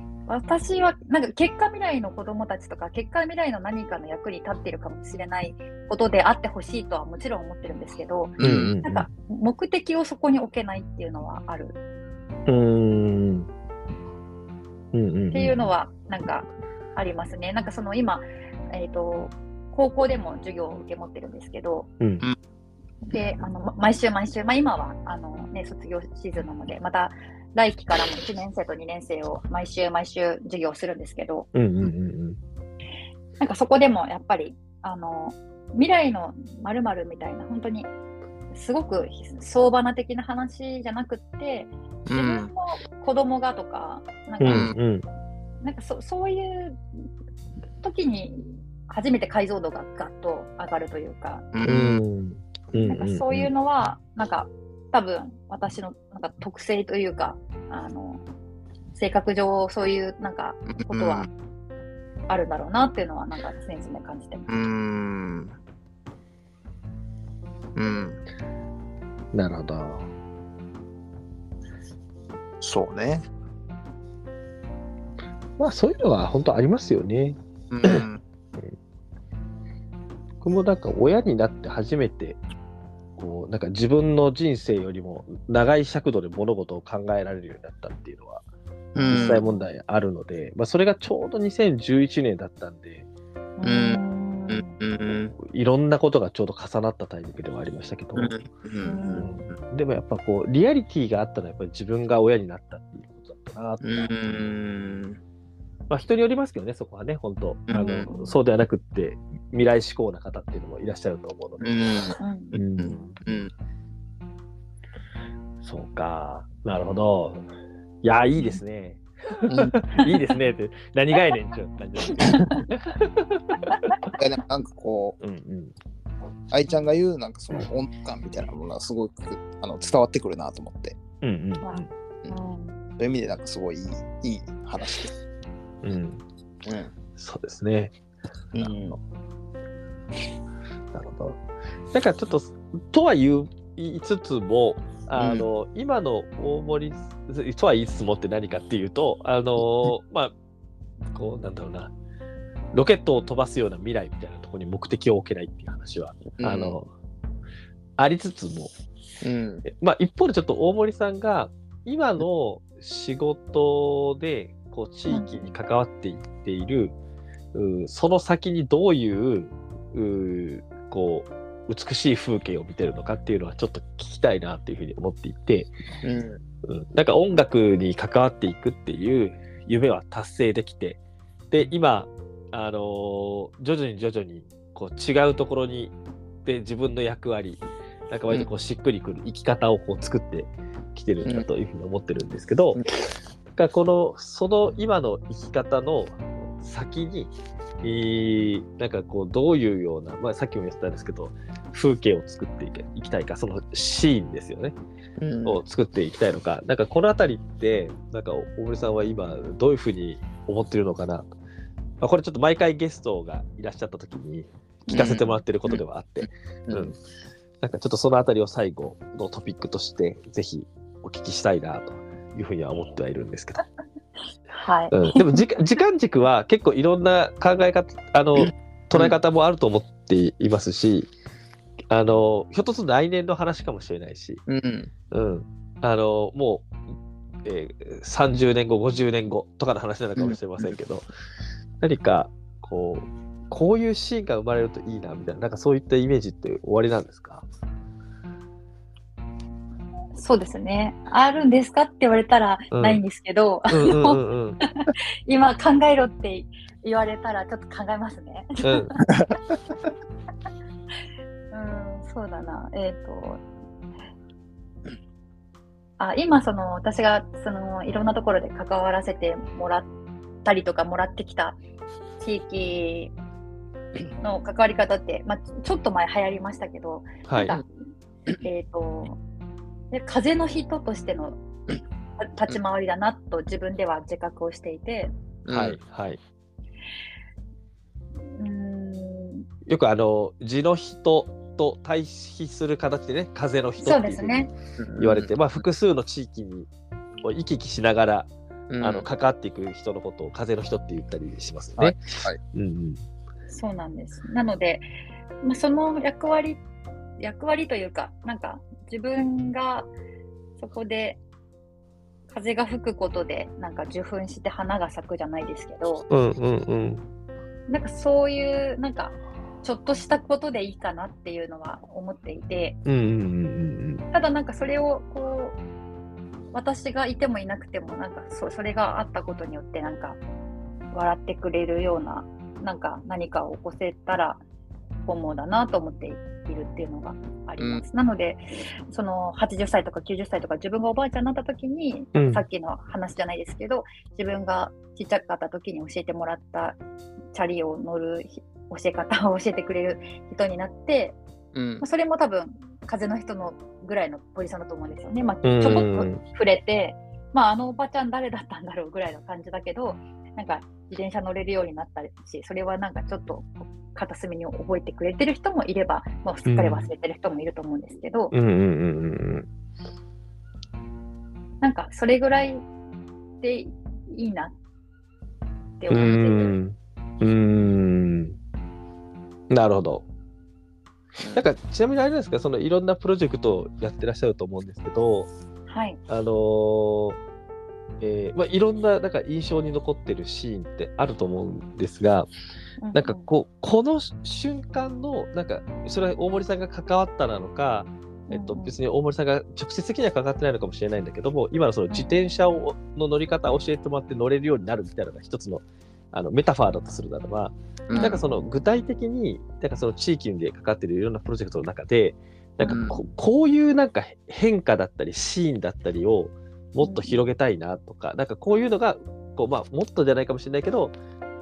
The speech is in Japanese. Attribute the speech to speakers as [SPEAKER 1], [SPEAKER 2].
[SPEAKER 1] 私はなんか結果未来の子どもたちとか結果未来の何かの役に立っているかもしれないことであってほしいとはもちろん思ってるんですけど、
[SPEAKER 2] うんうんうん。
[SPEAKER 1] なんか目的をそこに置けないっていうのはある。
[SPEAKER 2] うんうんうん。
[SPEAKER 1] っていうのはなんかありますね。なんかその今、えー、と高校でも授業を受け持ってるんですけど、
[SPEAKER 2] うん
[SPEAKER 1] で、あのま毎週毎週、まあ、今はあの、ね、卒業シーズンなので、また来期からも1年生と2年生を毎週毎週授業するんですけど、
[SPEAKER 2] うんうんうん
[SPEAKER 1] なんかそこでもやっぱり、あの未来のまるみたいな、本当にすごく相場な的な話じゃなくって、
[SPEAKER 3] う
[SPEAKER 1] 自分
[SPEAKER 3] ん。
[SPEAKER 1] の子供がとか、なんか、
[SPEAKER 2] うん。うんうん。
[SPEAKER 1] なんかそそういう時に初めて解像度がガッと上がるというか、
[SPEAKER 3] う。
[SPEAKER 2] うんん。うん
[SPEAKER 1] なんかそういうのは、なんか多分私のなんか特性というか、あの性格上そういうなんかことはあるんだろうなっていうのはなんか常々感じてます。
[SPEAKER 3] うん。うん。
[SPEAKER 2] なるほど。
[SPEAKER 3] そうね。
[SPEAKER 2] まあそういうのは本当ありますよね。
[SPEAKER 3] うん。
[SPEAKER 2] 僕もなんか親になって初めて、こう、なんか自分の人生よりも長い尺度で物事を考えられるようになったっていうのは、
[SPEAKER 3] うん。
[SPEAKER 2] 実際問題あるので、まあそれがちょうど2011年だったんで、
[SPEAKER 1] う
[SPEAKER 3] ん。うん。
[SPEAKER 2] いろんなことがちょうど重なったタイミングではありましたけど、
[SPEAKER 3] うん。
[SPEAKER 2] うん。でもやっぱこう、リアリティがあったのはやっぱり自分が親になったっていうことだったなと
[SPEAKER 3] うん。
[SPEAKER 2] まあ人によりますけどね、そこはね、本当あの、
[SPEAKER 3] うん
[SPEAKER 2] そうではなくって、未来志向な方っていうのもいらっしゃると思うので。
[SPEAKER 3] うん。
[SPEAKER 1] うん。
[SPEAKER 2] うん。
[SPEAKER 3] うん。
[SPEAKER 2] そうか、なるほど。いや、いいですね。
[SPEAKER 3] うん
[SPEAKER 2] いいですねって、何がやねんって感じなんですけど。
[SPEAKER 3] いやでもなんかこう、
[SPEAKER 2] うんうん。
[SPEAKER 3] 愛ちゃんが言うなんかその温度感みたいなものがすごくあの伝わってくるなと思って、
[SPEAKER 2] うんうん
[SPEAKER 1] まあうん
[SPEAKER 3] そういう意味でなんかすごいいいいい話です。
[SPEAKER 2] うん。うん。そうですね。
[SPEAKER 3] うん。
[SPEAKER 2] なるほど。なるほど。なんかちょっと、とは言う言いつつも、あの、今の大森とは言いつつもって何かっていうと、あの、まあ、こう、なんだろうな、ロケットを飛ばすような未来みたいなところに目的を置けないっていう話は、あの、ありつつも、
[SPEAKER 3] うん。
[SPEAKER 2] まあ一方でちょっと大森さんが今の仕事でこう地域に関わっていっている、うその先にどういううこう美しい風景を見てるのかっていうのはちょっと聞きたいなっていうふうに思っていて、
[SPEAKER 3] うん。
[SPEAKER 2] うん、なんか音楽に関わっていくっていう夢は達成できてで今、あのー徐々に徐々にこう違うところにで自分の役割なんか割とこうしっくりくる生き方をこう作ってきてるんだというふうに思ってるんですけど、
[SPEAKER 3] うん。
[SPEAKER 2] がこのその今の生き方の先に、えーなんかこうどういうような、まあ、さっきも言ってたんですけど風景を作っていきたいかそのシーンですよね。
[SPEAKER 3] うん。
[SPEAKER 2] を作っていきたいのか、なんかこのあたりって、なんか大森さんは今、どういうふうに思ってるのかなと。まあ、これちょっと毎回ゲストがいらっしゃった時に聞かせてもらってることではあって、
[SPEAKER 3] う
[SPEAKER 2] うんんなんかちょっとそのあたりを最後のトピックとして、ぜひお聞きしたいなというふうには思ってはいるんですけど。
[SPEAKER 1] はい。
[SPEAKER 2] うん、でも時間 時間軸は結構いろんな考え方、あの、捉え方もあると思っていますし、あの、ひょっとすると来年の話かもしれないし、
[SPEAKER 3] うん。
[SPEAKER 2] うん、あのもう、えー30年後50年後とかの話なのかもしれませんけど、何かこうこういうシーンが生まれるといいなみたいななんかそういったイメージって終わりなんですか？
[SPEAKER 1] そうですね。あるんですかって言われたら
[SPEAKER 2] うん
[SPEAKER 1] ないんですけど、今考えろって言われたらちょっと考えますね。
[SPEAKER 2] うん
[SPEAKER 1] うん、そうだな。えっ、と、あ今、その、私が、その、いろんなところで関わらせてもらったりとか、もらってきた地域の関わり方って、まあ、ちょっと前流行りましたけど、
[SPEAKER 2] はい
[SPEAKER 1] えっ、と、で風の人としてのた立ち回りだなと自分では自覚をしていて、
[SPEAKER 2] はいはい。
[SPEAKER 1] うーん、
[SPEAKER 2] よくあの地の人と対比する形でね風の人
[SPEAKER 1] そう
[SPEAKER 2] っていうふうに
[SPEAKER 1] ですね。
[SPEAKER 2] 言われて、まあ、複数の地域に行き来しながら、
[SPEAKER 3] うん、
[SPEAKER 2] あの関わっていく人のことを風の人って言ったりしますよね。
[SPEAKER 3] はいはい。
[SPEAKER 2] うんうん。
[SPEAKER 1] そうなんです。なので、まあ、その役割、役割というか、なんか自分がそこで風が吹くことで、なんか受粉して花が咲くじゃないですけど、
[SPEAKER 2] うんうんうん。
[SPEAKER 1] なんかそういう、なんかちょっとしたことでいいかなっていうのは思っていて、
[SPEAKER 2] うんうんうんうん
[SPEAKER 1] ただなんかそれをこう私がいてもいなくてもなんかそそれがあったことによってなんか笑ってくれるようななんか何かを起こせたら本望だなと思っているっていうのがあります。なのでその80歳とか90歳とか自分がおばあちゃんになった時に、
[SPEAKER 2] うん
[SPEAKER 1] さっきの話じゃないですけど自分がちっちゃかった時に教えてもらったチャリを乗るひ教え方を教えてくれる人になって、
[SPEAKER 3] うん
[SPEAKER 1] まあ、それも多分風の人のぐらいのポジションだと思うんですよね。まあ、
[SPEAKER 2] うん
[SPEAKER 1] ちょこっと触れて、まあ、あのおばちゃん誰だったんだろうぐらいの感じだけど、なんか自転車乗れるようになったし、それはなんかちょっと片隅に覚えてくれてる人もいれば、もうすっかり忘れてる人もいると思うんですけど、
[SPEAKER 2] うんうんうんうん
[SPEAKER 1] なんかそれぐらいでいいなって
[SPEAKER 2] う
[SPEAKER 1] 思ってる。
[SPEAKER 2] んうんなるほど。なんかちなみにあれですか？そのいろんなプロジェクトをやってらっしゃると思うんですけど、
[SPEAKER 1] はい。
[SPEAKER 2] あのーえーまあ、いろんななんか印象に残ってるシーンってあると思うんですが、なんかこうこの瞬間のなんかそれは大森さんが関わったなのか、えっと、別に大森さんが直接的には関わってないのかもしれないんだけども今のその自転車をの乗り方を教えてもらって乗れるようになるみたいなのが一つのあのメタファーだとするならば、
[SPEAKER 3] うん。
[SPEAKER 2] なんかその具体的になんかその地域で関わっているいろんなプロジェクトの中でなんかこ,、こういうなんか変化だったりシーンだったりをもっと広げたいなとか、なんかこういうのがこう、まあ、もっとじゃないかもしれないけど